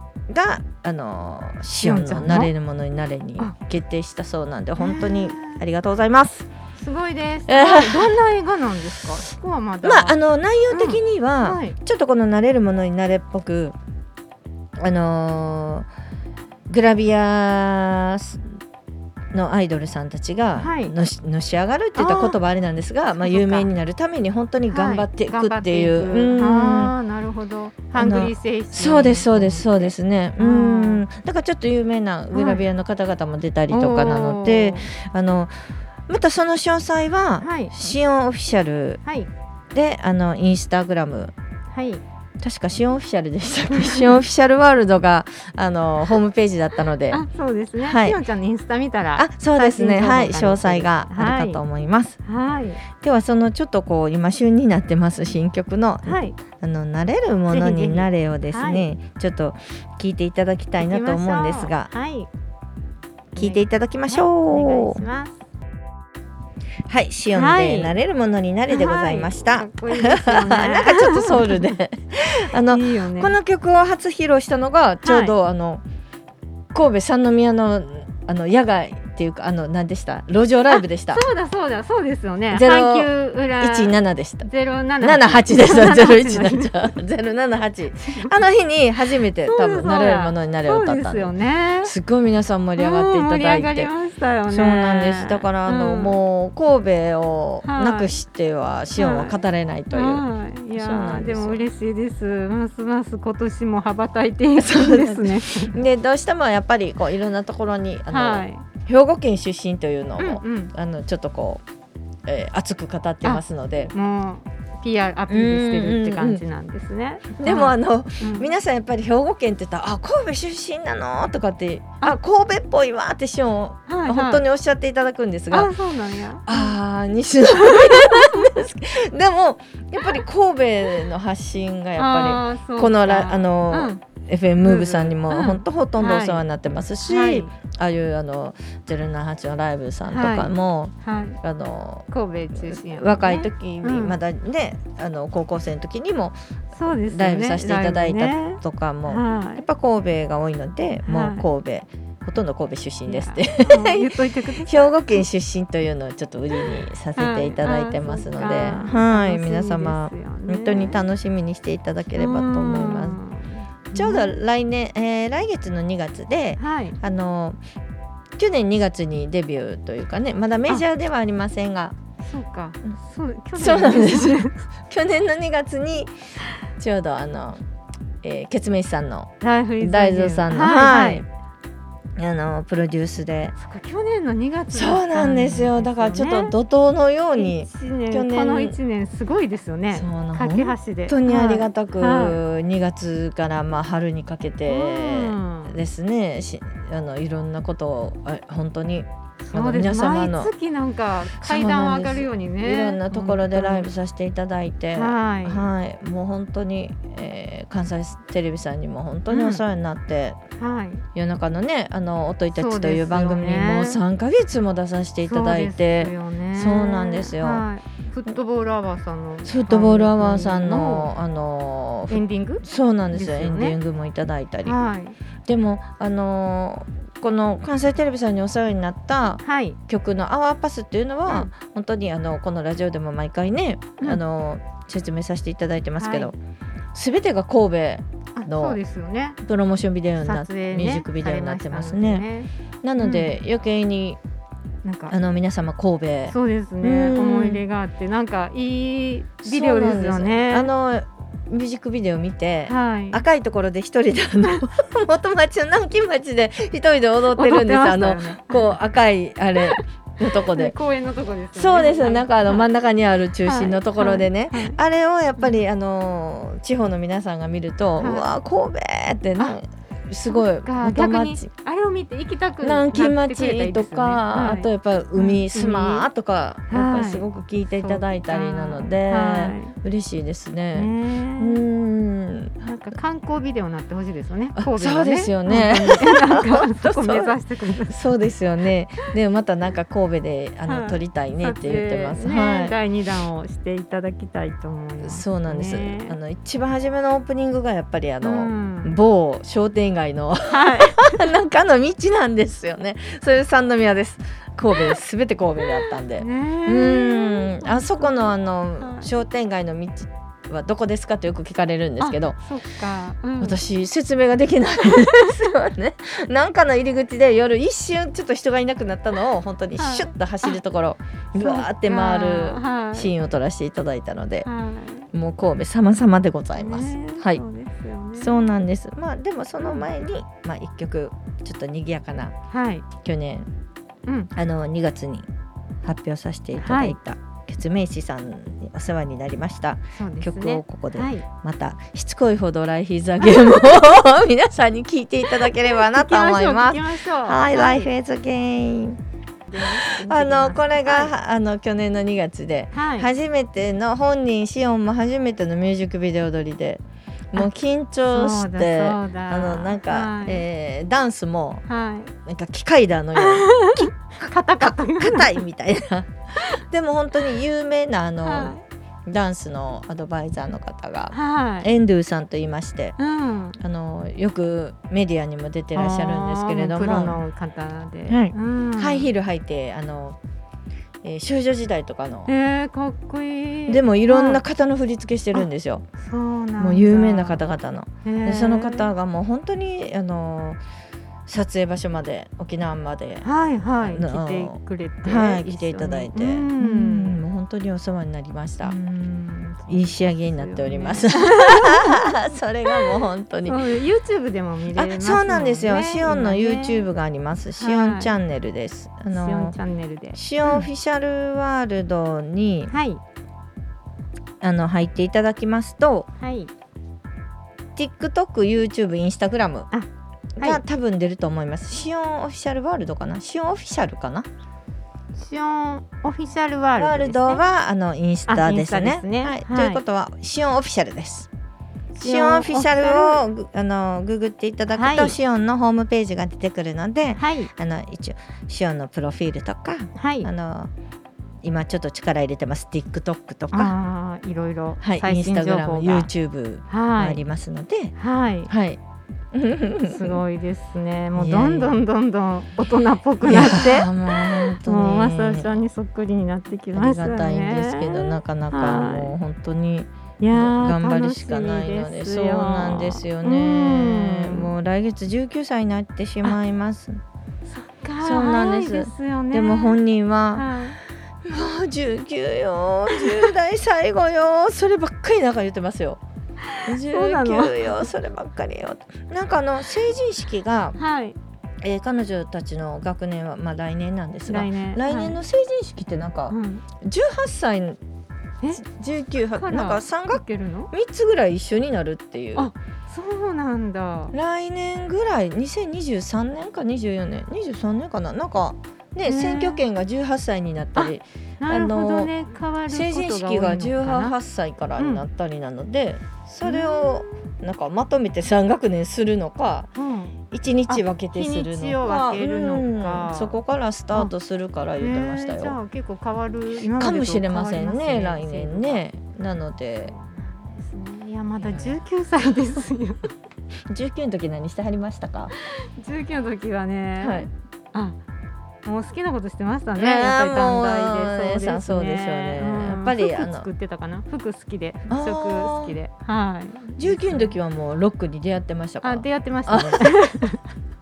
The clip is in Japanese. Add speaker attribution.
Speaker 1: があのーシオンの「なれるものになれ」に決定したそうなんで本当にありがとうございます。
Speaker 2: すご いです
Speaker 1: えー
Speaker 2: はいどんな映画なんで すかそこはまだ
Speaker 1: まあ、あの内容的には、
Speaker 2: はい
Speaker 1: ちょっとこの「なれるものになれ」っぽくあのーグラビアのアイドルさんたちが
Speaker 2: はい
Speaker 1: のし,、のし上がるって言ったら言葉あれなんですが
Speaker 2: ー
Speaker 1: まあ、
Speaker 2: そうか
Speaker 1: 有名になるために本当に頑張っていく
Speaker 2: は
Speaker 1: っていう,う
Speaker 2: 頑
Speaker 1: ん、
Speaker 2: 張っていくああなるほどハングリー精神
Speaker 1: そうですそうですそうですすねう
Speaker 2: うん
Speaker 1: んだからちょっと有名なグラビアの方々も出たりとかなので、あのまたその詳細は、
Speaker 2: はい
Speaker 1: シオンオフィシャル
Speaker 2: はい
Speaker 1: であのインスタグラム
Speaker 2: はい
Speaker 1: 確かシオンオフィシャルでした っけシオンオフィシャルワールドがあのホームページだったので
Speaker 2: あそうですね
Speaker 1: はい
Speaker 2: しおんちゃんのインスタ見たら
Speaker 1: あそうですねはい
Speaker 2: 最新情報
Speaker 1: 詳
Speaker 2: が
Speaker 1: 細
Speaker 2: 載ってる
Speaker 1: があるかと思います、
Speaker 2: はい
Speaker 1: ではそのちょっとこう今旬になってます新曲の「
Speaker 2: はい
Speaker 1: あのなれるものになれ」をですね
Speaker 2: ぜ
Speaker 1: ちょっと聞いていただきたいなと思うんですが
Speaker 2: はい
Speaker 1: 聞いていただきましょう、
Speaker 2: お願いします
Speaker 1: はい、シオン
Speaker 2: は
Speaker 1: で
Speaker 2: い
Speaker 1: なれるものになれでございまし
Speaker 2: は
Speaker 1: た
Speaker 2: いかっ。こいいですよね。
Speaker 1: なんかちょっとソウルで あの、
Speaker 2: いいよね。
Speaker 1: この曲を初披露したのがちょうど、あの神戸三宮のあの野外っていうかあの何でした路上ライブでした
Speaker 2: そうだそうだそうですよね。
Speaker 1: ゼロ
Speaker 2: 阪急裏
Speaker 1: 17でした
Speaker 2: ゼロ七
Speaker 1: 七八でしたゼロ一になっち
Speaker 2: ゃ
Speaker 1: ゃうゼロ七八あの日に初めて多分
Speaker 2: そうだ
Speaker 1: な
Speaker 2: そうだ
Speaker 1: れるものになれを
Speaker 2: そう
Speaker 1: 歌っ
Speaker 2: で
Speaker 1: たん
Speaker 2: す
Speaker 1: で
Speaker 2: よね。
Speaker 1: すっごい皆さん盛り上がっていただいて
Speaker 2: うん盛り上がりましたよね。
Speaker 1: そうなんですだからあの、
Speaker 2: うん
Speaker 1: もう神戸をなくしてはシオンは
Speaker 2: はい
Speaker 1: 語れないという、
Speaker 2: はい、いや
Speaker 1: そうなんで
Speaker 2: ーです
Speaker 1: よ
Speaker 2: も嬉しいです。ますます今年も羽ばたいていく んですね。
Speaker 1: でどうしてもやっぱりこういろんなところにあの、
Speaker 2: はい。
Speaker 1: 兵庫県出身というの
Speaker 2: うん
Speaker 1: も、
Speaker 2: うん。
Speaker 1: あのちょっとこう、えー熱く語ってますので
Speaker 2: もう PR アピールしてるって感じなんですね。
Speaker 1: でもあの
Speaker 2: うん
Speaker 1: 皆さんやっぱり兵庫県って言ったら「あ神戸出身なの?」とかって「あ神戸っぽいわ」ってシオン
Speaker 2: はいはい
Speaker 1: 本当におっしゃっていただくんですが、
Speaker 2: あそうなんや。
Speaker 1: あー西宮なんですでもやっぱり神戸の発信がやっぱ
Speaker 2: やっぱ
Speaker 1: りこのラあの、FM ムーブさんにも
Speaker 2: うん
Speaker 1: 本当ほとんどお世話になってますし、
Speaker 2: はい
Speaker 1: ああいうあの078のライブさんとかも、
Speaker 2: はい
Speaker 1: あの
Speaker 2: 神戸中心やもんね
Speaker 1: 若い時に
Speaker 2: うん
Speaker 1: まだね、あの高校生の時にも
Speaker 2: そうですよね
Speaker 1: ライブさせていただい
Speaker 2: ライブ
Speaker 1: た
Speaker 2: ね
Speaker 1: とかも、
Speaker 2: は
Speaker 1: やっぱ神戸が多いのでも
Speaker 2: はいう
Speaker 1: 神戸、ほとんど神戸出身
Speaker 2: い。
Speaker 1: ですって
Speaker 2: いや。言っといてくださ い。
Speaker 1: 兵庫県出身というのをちょっと売りにさせていただいてますので、
Speaker 2: はいあーそっ か
Speaker 1: はい
Speaker 2: 楽しみ
Speaker 1: 皆
Speaker 2: ですよね
Speaker 1: 様本当に楽しみにしていただければと思います。
Speaker 2: うん
Speaker 1: ちょうど来年、えー来月の2月で、
Speaker 2: はい。
Speaker 1: あの去年2月にデビューというかねまだメジャーではありませんが
Speaker 2: そうか。そう去年
Speaker 1: そうなんですよ去年の2月にちょうどあの、えー、ケツメイシさんの
Speaker 2: ライフイズ
Speaker 1: 大蔵さんの、
Speaker 2: はい、はい
Speaker 1: はいあのプロデュースで
Speaker 2: そっか去年の2月
Speaker 1: そうなんですよだからちょっと怒涛のように、
Speaker 2: 一年
Speaker 1: 去年
Speaker 2: この一年すごいですよね
Speaker 1: そうな
Speaker 2: 架
Speaker 1: の
Speaker 2: け
Speaker 1: 本
Speaker 2: 橋で
Speaker 1: 当にありが
Speaker 2: と
Speaker 1: たく、
Speaker 2: は
Speaker 1: 2月からまあ春にかけて
Speaker 2: うん
Speaker 1: ですねしあのいろんなことをあ本当にあの
Speaker 2: そうで
Speaker 1: 皆
Speaker 2: す
Speaker 1: 様
Speaker 2: 毎
Speaker 1: の
Speaker 2: 月なんか階段を上がるようにね
Speaker 1: いろんなところでライブさせていただいて、
Speaker 2: はい
Speaker 1: はい、もう本当に、えー関西テレビさんにも本当にお世話になって、
Speaker 2: はい
Speaker 1: 夜中のね「あの音いた
Speaker 2: そ
Speaker 1: ち」
Speaker 2: う
Speaker 1: と
Speaker 2: ですよね
Speaker 1: いう番組にもう3か月も出させていただい
Speaker 2: そうです
Speaker 1: て
Speaker 2: よね
Speaker 1: そうなんですよ
Speaker 2: はいフットボールアワーさんの
Speaker 1: フットボールアワーさんのあの
Speaker 2: エンディング
Speaker 1: そうなんですよ
Speaker 2: です
Speaker 1: エ
Speaker 2: よ
Speaker 1: ン
Speaker 2: ね
Speaker 1: ディングもいただいたり、
Speaker 2: はい
Speaker 1: でもあのこの関西テレビさんにお世話になった
Speaker 2: はい
Speaker 1: 曲の「アワーパス」っていうのは、
Speaker 2: うん
Speaker 1: 本当にあのこのラジオでも毎回ね、
Speaker 2: うん
Speaker 1: あの説明させていただいてますけど、全てが神
Speaker 2: あ
Speaker 1: の
Speaker 2: そうですよね
Speaker 1: 戸プロモーションビデオになっ
Speaker 2: 撮
Speaker 1: て、
Speaker 2: 影ね
Speaker 1: ミュージックビデオになってますね
Speaker 2: されしたので
Speaker 1: なので、余計に
Speaker 2: なんか
Speaker 1: あの皆様神戸
Speaker 2: そうですね、
Speaker 1: うん
Speaker 2: 思い入れがあってなんかいい
Speaker 1: そう
Speaker 2: ビデオで
Speaker 1: なん
Speaker 2: すよね
Speaker 1: あのミュージックビデオ見て、
Speaker 2: はい
Speaker 1: 赤いところで一人であ の元町の南京町で一人で踊ってるんです、あ
Speaker 2: 踊って
Speaker 1: の
Speaker 2: ましたよね
Speaker 1: こう赤いあれのとこ で
Speaker 2: 公園のとこですよ
Speaker 1: そ
Speaker 2: ね
Speaker 1: うですなんかあの
Speaker 2: はい
Speaker 1: 真ん中にある中心のところでね、
Speaker 2: はいはい
Speaker 1: あれをやっぱりあのー地方の皆さんが見ると、
Speaker 2: はいう
Speaker 1: わ神戸ってねすごい
Speaker 2: そっか
Speaker 1: 元
Speaker 2: 逆に
Speaker 1: 町
Speaker 2: あれを見て行きたくなっ
Speaker 1: 南
Speaker 2: てく
Speaker 1: 京
Speaker 2: れたらいいで
Speaker 1: 町と
Speaker 2: すよね
Speaker 1: か、
Speaker 2: は
Speaker 1: あ
Speaker 2: い
Speaker 1: とやっぱ海、
Speaker 2: うん
Speaker 1: スマーとか、
Speaker 2: 海
Speaker 1: やっぱりすごく聞いていただいたりなので、
Speaker 2: は
Speaker 1: 嬉しいです
Speaker 2: い
Speaker 1: ね。うー
Speaker 2: ね
Speaker 1: ん
Speaker 2: えなんか観光ビデオになってほしいですよね
Speaker 1: あ
Speaker 2: 神戸
Speaker 1: そ
Speaker 2: のね
Speaker 1: うですよね
Speaker 2: 本当になんかそ
Speaker 1: そう
Speaker 2: こ目指してくれた
Speaker 1: そうですよね。でまたなんか神戸であの、
Speaker 2: はい
Speaker 1: 撮りたいねって言ってます。
Speaker 2: 撮影
Speaker 1: は
Speaker 2: ね
Speaker 1: い。
Speaker 2: 第二弾をしていただきたいと思います
Speaker 1: そうなんです。
Speaker 2: ね
Speaker 1: あの一番初めのオープニングがやっぱりあの、
Speaker 2: うん
Speaker 1: 某商店街の
Speaker 2: はい
Speaker 1: 中の道なんですよね。それ三宮です。神戸です。べて神戸だったんで。う
Speaker 2: ねえ
Speaker 1: ーん。あそこのあの、
Speaker 2: はい
Speaker 1: 商店街の道はどこですかとよく聞かれるんですけど、
Speaker 2: そっか、うん
Speaker 1: 私説明ができ ないですよね。なんかの入り口で夜一瞬ちょっと人がいなくなったのを本当に
Speaker 2: はい
Speaker 1: シュッと走るところ、
Speaker 2: そう
Speaker 1: う
Speaker 2: か
Speaker 1: わーって回る
Speaker 2: はい
Speaker 1: シーンを撮らせていただいたので、
Speaker 2: はい
Speaker 1: もう神戸様々でございます。
Speaker 2: ね
Speaker 1: はい。
Speaker 2: そうですよね。
Speaker 1: そうなんです。まあでもその前に、まあ一曲ちょっと賑やかな
Speaker 2: はい。
Speaker 1: 去年
Speaker 2: うん。
Speaker 1: あの2月に発表させていただいた、ケツメイシさんにお世話になりました、
Speaker 2: そうですね。
Speaker 1: 曲をここで
Speaker 2: はい。
Speaker 1: またしつこいほどライフイズアゲームを皆さんに聞いていただければなと思いま
Speaker 2: 聞
Speaker 1: す
Speaker 2: き。ましょう。
Speaker 1: はい、ライフ
Speaker 2: はい
Speaker 1: イズゲーム。あ
Speaker 2: あ
Speaker 1: の
Speaker 2: の
Speaker 1: これが、
Speaker 2: は
Speaker 1: あの去年の2月で
Speaker 2: い。はい。
Speaker 1: 初めての本人シオンも初めてのミュージックビデオ撮りでもう緊張
Speaker 2: そう
Speaker 1: し
Speaker 2: だ
Speaker 1: て
Speaker 2: そうだ
Speaker 1: あのなんか、
Speaker 2: はい
Speaker 1: えーダンスも
Speaker 2: は
Speaker 1: なんか機械だの ように
Speaker 2: いカタカタ
Speaker 1: 硬いみたいな でも本当に有名なあの、
Speaker 2: は
Speaker 1: ダンスのアドバイザーの方
Speaker 2: い
Speaker 1: が
Speaker 2: はい
Speaker 1: エンドゥさんと言いまして
Speaker 2: うん
Speaker 1: あのよくメディアにも出てらっしゃるんですけれど
Speaker 2: あープロ
Speaker 1: も
Speaker 2: の方で、
Speaker 1: はい
Speaker 2: うん
Speaker 1: ハイヒール履いてあの、えー少女時代とかの
Speaker 2: えー、かっこいい
Speaker 1: でもいろんな
Speaker 2: は
Speaker 1: 方の振り付けしてるんですよ、
Speaker 2: いそうなんだ
Speaker 1: もう有名な方々の。
Speaker 2: へ
Speaker 1: で
Speaker 2: ー
Speaker 1: その方がもう本当にあの撮影場所まで沖縄まで、
Speaker 2: はいはい
Speaker 1: あの
Speaker 2: 来てくれて、
Speaker 1: はい、
Speaker 2: 一緒に
Speaker 1: 来ていただいて、
Speaker 2: う
Speaker 1: うん
Speaker 2: ん
Speaker 1: もう本当にお世話になりました。
Speaker 2: うん
Speaker 1: いい仕上げになっております。
Speaker 2: そ
Speaker 1: それがもう本当に。
Speaker 2: う YouTube でも見れますもんね
Speaker 1: あ、そうなんですよ。シオンの
Speaker 2: 今
Speaker 1: YouTube
Speaker 2: ね
Speaker 1: があります。シ
Speaker 2: は
Speaker 1: オ
Speaker 2: い
Speaker 1: ンチャンネルです。あ
Speaker 2: シオン
Speaker 1: の
Speaker 2: チャンネルで
Speaker 1: シオンフィシャルワールドに
Speaker 2: はい
Speaker 1: あの入っていただきますと、
Speaker 2: はい
Speaker 1: TikTok、YouTube、Instagram
Speaker 2: あは
Speaker 1: が
Speaker 2: い
Speaker 1: 多分出ると思います。シオンオフィシャルワールドかな？シオンオフィシャルかな？
Speaker 2: シオンオフィシャルワ
Speaker 1: ワー
Speaker 2: ー
Speaker 1: ル
Speaker 2: ルドです、ね、
Speaker 1: ドはあのインスタ
Speaker 2: あ
Speaker 1: です
Speaker 2: インスタ
Speaker 1: ね。
Speaker 2: ですね
Speaker 1: はい。
Speaker 2: はい
Speaker 1: ということはシオンオフィシャルです。シ
Speaker 2: シ
Speaker 1: オ
Speaker 2: オ
Speaker 1: ン
Speaker 2: ン
Speaker 1: オ
Speaker 2: オ
Speaker 1: フ
Speaker 2: フ
Speaker 1: ィ
Speaker 2: ィ
Speaker 1: シ
Speaker 2: シ
Speaker 1: ャ
Speaker 2: ャル
Speaker 1: ルをぐあのググっていただくと、
Speaker 2: はい
Speaker 1: シオンのホームページが出てくるので
Speaker 2: はい
Speaker 1: あの一応シオンのプロフィールとか
Speaker 2: はい
Speaker 1: あの今ちょっと力入れてます TikTok とか、
Speaker 2: あーいろいろ
Speaker 1: はい、イ
Speaker 2: 最
Speaker 1: ンス
Speaker 2: 新
Speaker 1: タグ
Speaker 2: 情
Speaker 1: ラム
Speaker 2: 報が
Speaker 1: YouTube も
Speaker 2: は
Speaker 1: あ
Speaker 2: い
Speaker 1: りますので、
Speaker 2: はい
Speaker 1: はい、
Speaker 2: すごいですね。もう
Speaker 1: いやいや
Speaker 2: どんどんどんどん大人っぽく
Speaker 1: いや
Speaker 2: なって、
Speaker 1: ーもう本当に
Speaker 2: もうマサちゃんにそっくりになってき
Speaker 1: あ
Speaker 2: ま
Speaker 1: り
Speaker 2: した
Speaker 1: が
Speaker 2: ね。
Speaker 1: たいんですけどなかなか
Speaker 2: はい
Speaker 1: もう本当に
Speaker 2: いやー
Speaker 1: 頑張るしかないの
Speaker 2: 楽し
Speaker 1: で
Speaker 2: みす
Speaker 1: そ
Speaker 2: よ
Speaker 1: うなんですよね
Speaker 2: うん
Speaker 1: もう来月19歳になってしまいます
Speaker 2: そっか
Speaker 1: そうなんです
Speaker 2: 早いですよね。
Speaker 1: でも本人は、
Speaker 2: はい
Speaker 1: もう19よ10代最後よそればっかりなんか言ってますよ
Speaker 2: うなの
Speaker 1: 19よそればっかりよなんかあの成人式が、
Speaker 2: はい
Speaker 1: えー彼女たちの学年は、まあ、来年なんですが
Speaker 2: 来年
Speaker 1: 来年の成人式ってなんか
Speaker 2: はいうん
Speaker 1: 18歳19は
Speaker 2: から
Speaker 1: なんか3
Speaker 2: か
Speaker 1: 学
Speaker 2: けるの？
Speaker 1: 3つぐらい一緒になるっていう
Speaker 2: あそうなんだ。
Speaker 1: 来年ぐらい2023年か24年23年かななんかね
Speaker 2: ね
Speaker 1: 選挙権が18歳になったり
Speaker 2: なるほどね変わることが多
Speaker 1: 成
Speaker 2: いのかな。
Speaker 1: 人式が18歳からになったりなので、それをなんかまとめて3学年するのか
Speaker 2: うん
Speaker 1: 1日分けてする
Speaker 2: あ日にち
Speaker 1: の
Speaker 2: を
Speaker 1: か
Speaker 2: 分けるのか
Speaker 1: うんそこからスタートするから言ってました
Speaker 2: えーじゃ
Speaker 1: よ。
Speaker 2: あ結構変わる今までと
Speaker 1: かもしれませんね
Speaker 2: 変わり
Speaker 1: 来
Speaker 2: ます
Speaker 1: 年ね。なので
Speaker 2: そうなんですねいやまだ19歳ですよ。
Speaker 1: 19の時何してはりましたか、
Speaker 2: 19の時はね、
Speaker 1: はい、
Speaker 2: あもう好きなことしてましたね。
Speaker 1: ねえ
Speaker 2: やっぱり短
Speaker 1: もう
Speaker 2: 大で
Speaker 1: 姉さんそうですよねやっぱりあ
Speaker 2: 服
Speaker 1: の
Speaker 2: 作ってたかな。服好きで
Speaker 1: あー
Speaker 2: 服飾好きで、はい。
Speaker 1: 19の時はもうロックに出会ってましたか
Speaker 2: あ
Speaker 1: か
Speaker 2: 出会ってましたね。
Speaker 1: っ